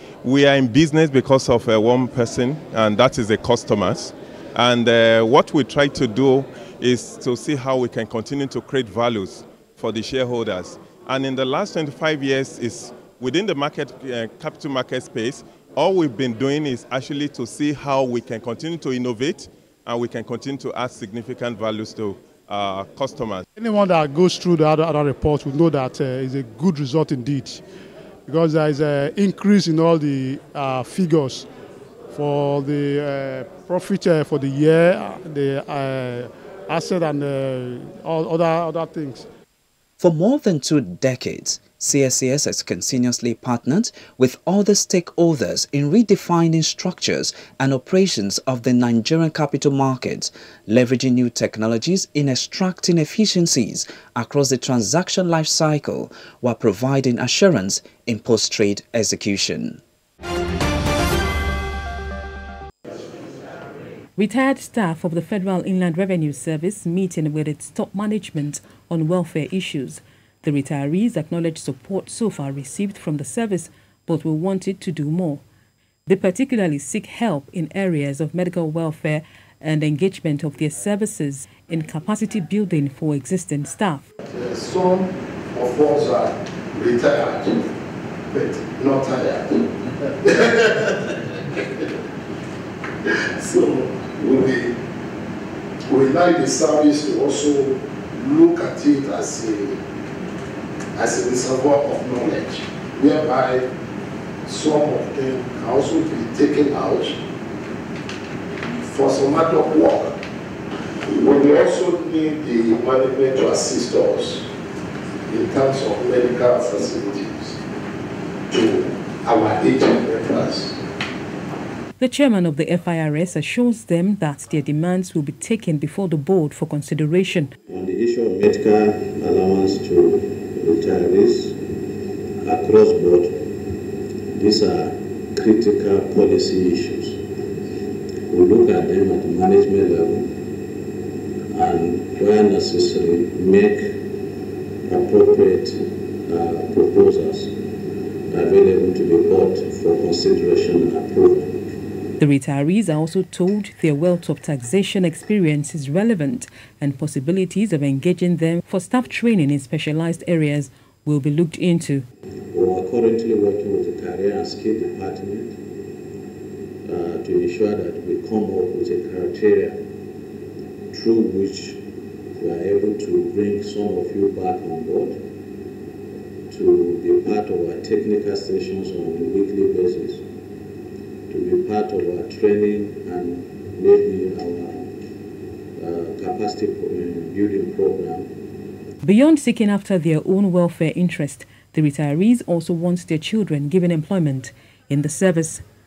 We are in business because of uh, one person, and that is the customers. And uh, what we try to do is to see how we can continue to create values for the shareholders. And in the last 25 years, is within the market uh, capital market space, all we've been doing is actually to see how we can continue to innovate and we can continue to add significant values to our customers. Anyone that goes through the other, other reports will know that uh, it's a good result indeed because there is an increase in all the uh, figures for the uh, profit uh, for the year, the uh, asset and uh, all other, other things. For more than two decades, CSCS has continuously partnered with other stakeholders in redefining structures and operations of the Nigerian capital market, leveraging new technologies in extracting efficiencies across the transaction life cycle while providing assurance in post-trade execution. Retired staff of the Federal Inland Revenue Service meeting with its top management on welfare issues. The retirees acknowledged support so far received from the service but will want it to do more. They particularly seek help in areas of medical welfare and engagement of their services in capacity building for existing staff. Some of us are retired, but not tired. so we, we like the service to also look at it as a, as a reservoir of knowledge, whereby some of them can also be taken out for some matter of work. We also need the management to assist us in terms of medical facilities to our aging members. The chairman of the FIRS assures them that their demands will be taken before the board for consideration. On the issue of medical allowance to retirees across board, these are critical policy issues. We look at them at the management level and where necessary make appropriate uh, proposals available to the board for consideration and approval. The retirees are also told their wealth of taxation experience is relevant and possibilities of engaging them for staff training in specialized areas will be looked into. We are currently working with the Career and Skill Department uh, to ensure that we come up with a criteria through which we are able to bring some of you back on board to be part of our technical sessions on a weekly basis, part of our training and maybe our uh, capacity building program Beyond seeking after their own welfare interest, the retirees also want their children given employment in the service.